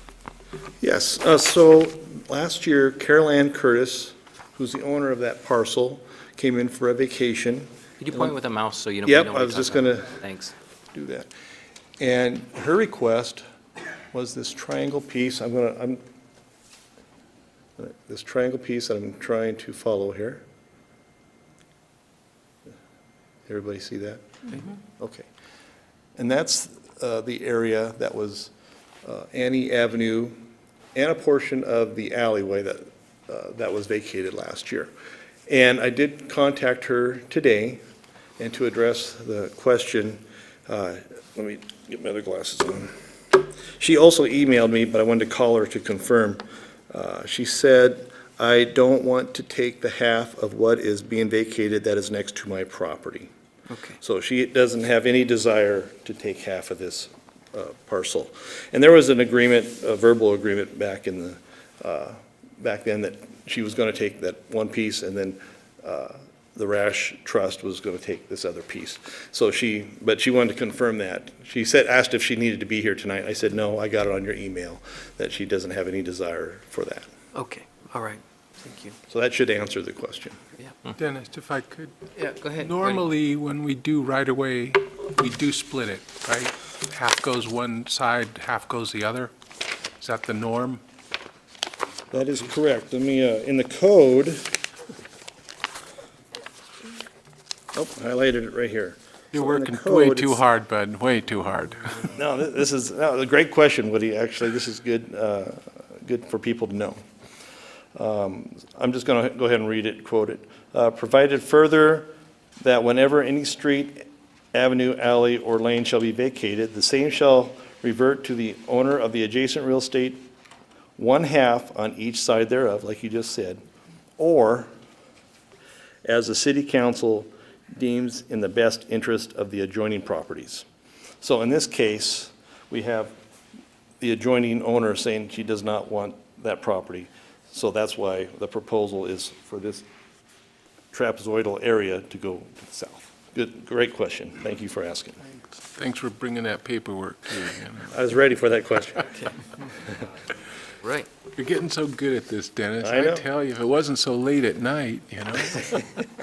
Yes, uh, so last year Carol Ann Curtis, who's the owner of that parcel, came in for a vacation, Could you point with a mouse so you know? we Um, Yep, know what I you're was just talking gonna- about? Thanks. do that. And her request was this triangle piece, I'm gonna, I'm, this triangle piece that I'm trying to follow here. Everybody see that? Okay. And that's uh, the area that was uh, Annie Avenue and a portion of the alleyway that, uh, that was vacated last year. And I did contact her today, and to address the question, uh, let me get my other glasses on. She also emailed me, but I wanted to call her to confirm. Uh, She said, "I don't want to take the half of what is being vacated that is next to my property." Okay. So she doesn't have any desire to take half of this uh, parcel. And there was an agreement, a verbal agreement back in the, uh, back then that she was going to take that one piece and then uh, the Rash Trust was going to take this other piece. So she, but she wanted to confirm that. She said, asked if she needed to be here tonight. I said, no, I got it on your email, that she doesn't have any desire for that. Okay, all right, thank you. So that should answer the question. Dennis, if I could, Yeah, go ahead. normally, when we do right-of-way, we do split it, right? Half goes one side, half goes the other. Is that the norm? That is correct. Let me, uh, in the code, oh, highlighted it right here. You're So in the working way code, too it's- hard, bud, way too hard. No, thi- this is, no, a great question, Woody, actually. This is good, uh, good for people to know. Um, I'm just going to go ahead and read it, quote it. Uh, Provided further that whenever any street, avenue, alley, or lane shall be vacated, the same shall revert to the owner of the adjacent real estate, one half on each side thereof, like you just said, or as the city council deems in the best interest of the adjoining properties. So in this case, we have the adjoining owner saying she does not want that property. So that's why the proposal is for this trapezoidal area to go to the south. Good, great question. Thank you for asking. Thanks for bringing that paperwork, too. you know. I was ready for that question. Right, You're getting so good at this, Dennis. I know. I tell you, if it wasn't so late at night, you know?